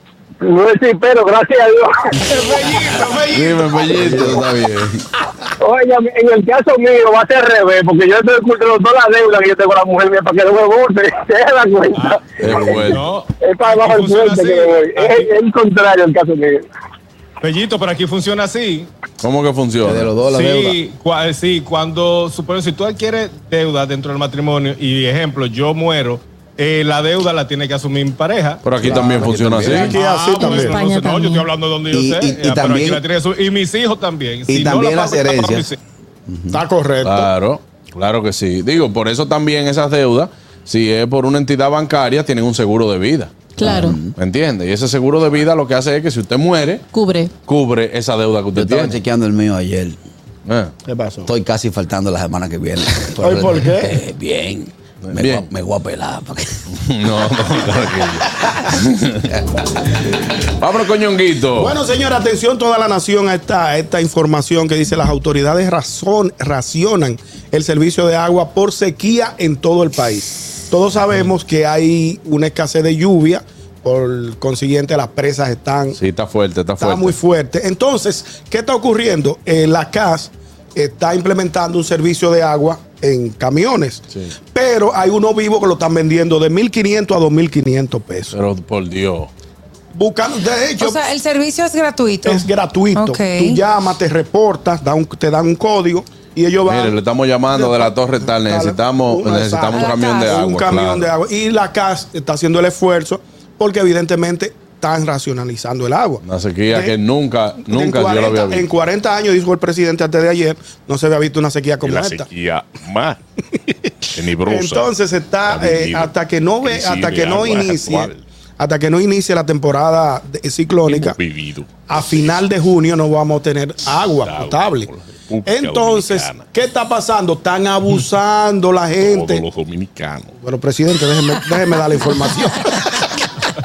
No es el pero, gracias a Dios. Dime, Pellito, está bien. Oye, en el caso mío va a ser al revés, porque yo estoy culpando todas las deudas que yo tengo con la mujer mía para que no me guste. ¿Se dan cuenta? Es bueno. No, es para aquí abajo el funciona puente que me así. voy. Ah. Es, es el contrario el caso mío. Pellito, pero aquí funciona así. ¿Cómo que De los funciona? dos, la deuda. Sí, cua- sí, cuando, supongo, si tú adquieres deuda dentro del matrimonio y, ejemplo, yo muero, eh, la deuda la tiene que asumir mi pareja. Pero aquí también funciona así. Aquí así pues, también. España no, sé, no, yo también. estoy hablando donde Y- yo sé. y- y eh, pero aquí también- la tiene que asumir. y mis hijos también. Si no, también la las pago- la pago a mis herencias. hijos. Está correcto. Claro, claro que sí. Digo, por eso también esas deudas, si es por una entidad bancaria, tienen un seguro de vida. Claro, ¿Me entiendes? Y ese seguro de vida lo que hace es que si usted muere, cubre. cubre esa deuda que Yo usted estaba tiene. chequeando el mío ayer. Eh. ¿Qué pasó? Estoy casi faltando la semana que viene. ¿Hoy por qué? Eh, bien. Me, Bien. Voy a, me voy a pelar. para que- No, no, tranquilo. Vámonos con Ñonguito. Bueno, señor, atención toda la nación a esta, a esta información que dice las autoridades razón, racionan el servicio de agua por sequía en todo el país. Todos sabemos que hay una escasez de lluvia, por consiguiente las presas están sí, está fuerte, está fuerte. Está muy fuerte. Entonces, ¿qué está ocurriendo? Eh, la CAS está implementando un servicio de agua en camiones, Sí. pero hay uno vivo que lo están vendiendo de 1.500 a 2.500 pesos. Pero por Dios. Buscando, de hecho, O sea, el servicio es gratuito. es gratuito. Ok. Tú llamas, te reportas, da un- te dan un código y ellos van. Mire, le estamos llamando de la torre tal. Necesitamos, Una necesitamos un sala. camión de agua. Un camión claro. de agua. Y la CAS está haciendo el esfuerzo porque, evidentemente, están racionalizando el agua. Una sequía De- que nunca, nunca en yo la había En visto. 40 años, dijo el presidente antes de ayer, no se había visto una sequía como esta. sequía más. Que ni Entonces está La eh, vivido. hasta que no ve, Visible, hasta que no agua inicie, actual. hasta que no inicie la temporada de- ciclónica, vivido. a final de junio no vamos a tener agua Estado potable. por la República Entonces, Dominicana. ¿qué está pasando? Están abusando la gente. dominicanos. Bueno, presidente, déjeme, déjeme dar la información.